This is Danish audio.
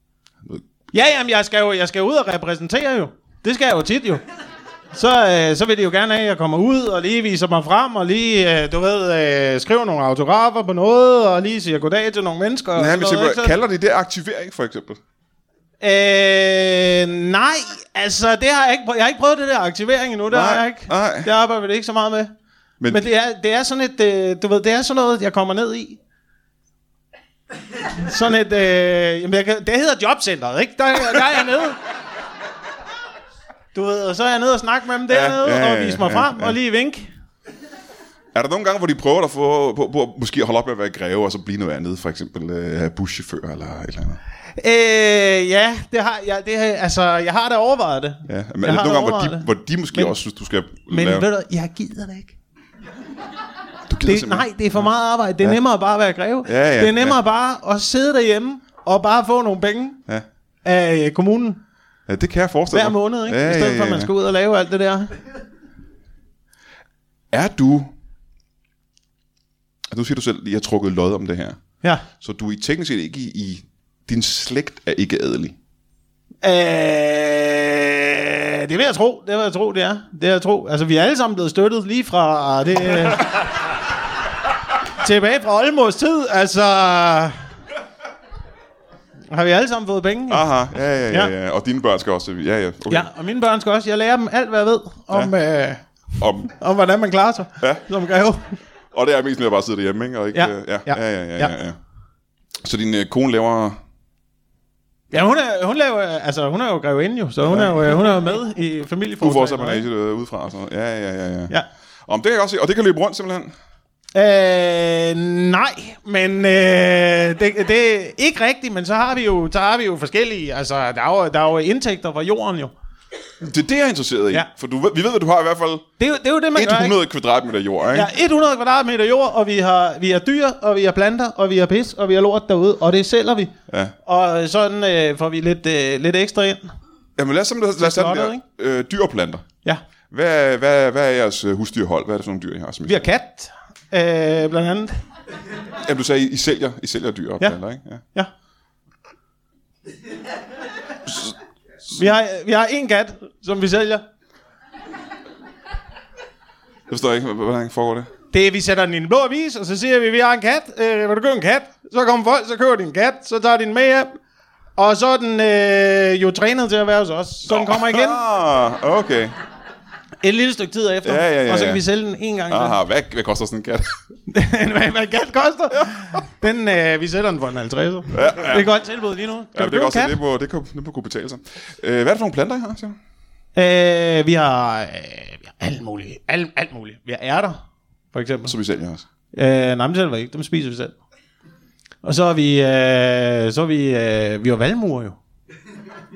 Ja, jamen, jeg skal jo jeg skal ud og repræsentere jo. Det skal jeg jo tit jo. Så, øh, så vil de jo gerne have, at jeg kommer ud og lige viser mig frem, og lige, øh, du ved, øh, skriver nogle autografer på noget, og lige siger goddag til nogle mennesker. og Nej, sådan men jeg noget, tænker, kalder de det aktivering, for eksempel? ikke? Så- øh, nej, altså, det har jeg, ikke, prø- jeg har ikke prøvet det der aktivering endnu, det Nej, har jeg ikke. nej. Det arbejder vi ikke så meget med. Men, Men det er, det er sådan et, øh, du ved, det er sådan noget, jeg kommer ned i. Sådan et, øh, jamen jeg kan, det hedder jobcenteret, ikke? Der, der er jeg nede. Du ved, og så er jeg nede og snakke med dem dernede, ja, ja, ja, ja, og vise mig ja, frem, ja. og lige vink. er der nogle gange, hvor de prøver at få på, på, måske holde op med at være greve, og så blive noget andet, for eksempel øh, buschauffør eller et eller andet? Øh, ja, det har jeg, det har, altså, jeg har da overvejet det. Ja, men Jeg er det har nogle da gange, hvor de, overvejet det. hvor de måske Men- også synes, du skal Men lave... ved du, jeg gider det ikke. du gider Det, nej, det er for meget arbejde. Det er nemmere bare at være greve. Ja, ja, det er nemmere bare at sidde derhjemme og bare få nogle penge Ja. af øh, kommunen. ja, det kan jeg forestille hver mig. måned, ikke? Ja, I stedet for, at man skal ud og lave alt det der. Er du... Nu siger du selv, at I har trukket lod om det her. Ja. Så du er i- teknisk set ikke i, i... Din slægt er ikke adelig. Øh, det vil jeg tro. Det vil jeg tro, det er. Det vil jeg tro. Altså, vi er alle sammen blevet støttet lige fra det... Øh, tilbage fra Olmos tid, altså... Har vi alle sammen fået penge? Ah. Aha, ja, ja, ja. ja. Og dine børn skal også... Ja, ja. Okay. Ja, og mine børn skal også. Jeg lærer dem alt, hvad jeg ved om, ja. øh, Om, om hvordan man klarer sig Ja. ja. som greve. og det er mest med at bare sidde derhjemme, ikke? Og ikke Ja. øh, ja. Ja, Ja. ja, ja, ja, ja. Så din øh, kone laver... Ja, hun er, hun, laver, altså, hun er jo grevinde jo, så hun, er, jo, øh, hun er jo med i Du får familieforslaget. også apanage øh, udefra og sådan noget. Ja, ja, ja, ja. Ja. Om det kan jeg også se. Og det kan løbe rundt simpelthen. Øh, nej, men øh, det, det er ikke rigtigt, men så har vi jo, så har vi jo forskellige, altså der er jo, der er jo indtægter fra jorden jo. Det er det, jeg er interesseret i. Ja. For du, ved- vi ved, at du har i hvert fald Det er jo det, er jo det man gør, ikke? 100 kvadratmeter jord, ikke? Ja, 100 kvadratmeter jord, og vi har, vi har dyr, og vi har planter, og vi har pis, og vi har lort derude, og det sælger vi. Ja. Og sådan øh, får vi lidt, øh, lidt ekstra ind. Jamen lad os, simpelthen, lad os tage den der slottet, øh, dyr og planter. Ja, Hvad, hvad, hvad er jeres øh, husdyrhold? Hvad er det for nogle dyr, I har? Som I vi har kat, øh, blandt andet. Jamen, du sagde, I, I sælger, I sælger dyr og Ja. planter, ikke? Ja. Ja. Vi har, vi har en kat, som vi sælger. Jeg forstår ikke, h- hvordan foregår det? Det er, vi sætter den i en blå avis, og så siger vi, vi har en kat. Øh, vil du købe en kat? Så kommer folk, så køber de en kat, så tager de den med hjem. Og så er den øh, jo trænet til at være hos os. Så den kommer igen Ah, okay. et lille stykke tid efter. Ja, ja, ja, og så kan ja. vi sælge den en gang. til. Aha, hvad, hvad koster sådan en kat? Hvad hvad en kat koster? Den, øh, vi sælger den for en 50. Ja, ja. Det er et godt tilbud lige nu. Kan Ja, det du er købe en også kat? det, må, det, kunne, det må kunne betale sig. Øh, hvad er det for nogle planter, I har? Siger? du? Øh, vi har, øh, vi har alt muligt. Alt, alt muligt. Vi har ærter, for eksempel. Som I sælger også. Øh, nej, men selv var ikke. Dem spiser vi selv. Og så er vi, øh, så er vi, øh, vi var valmuer jo.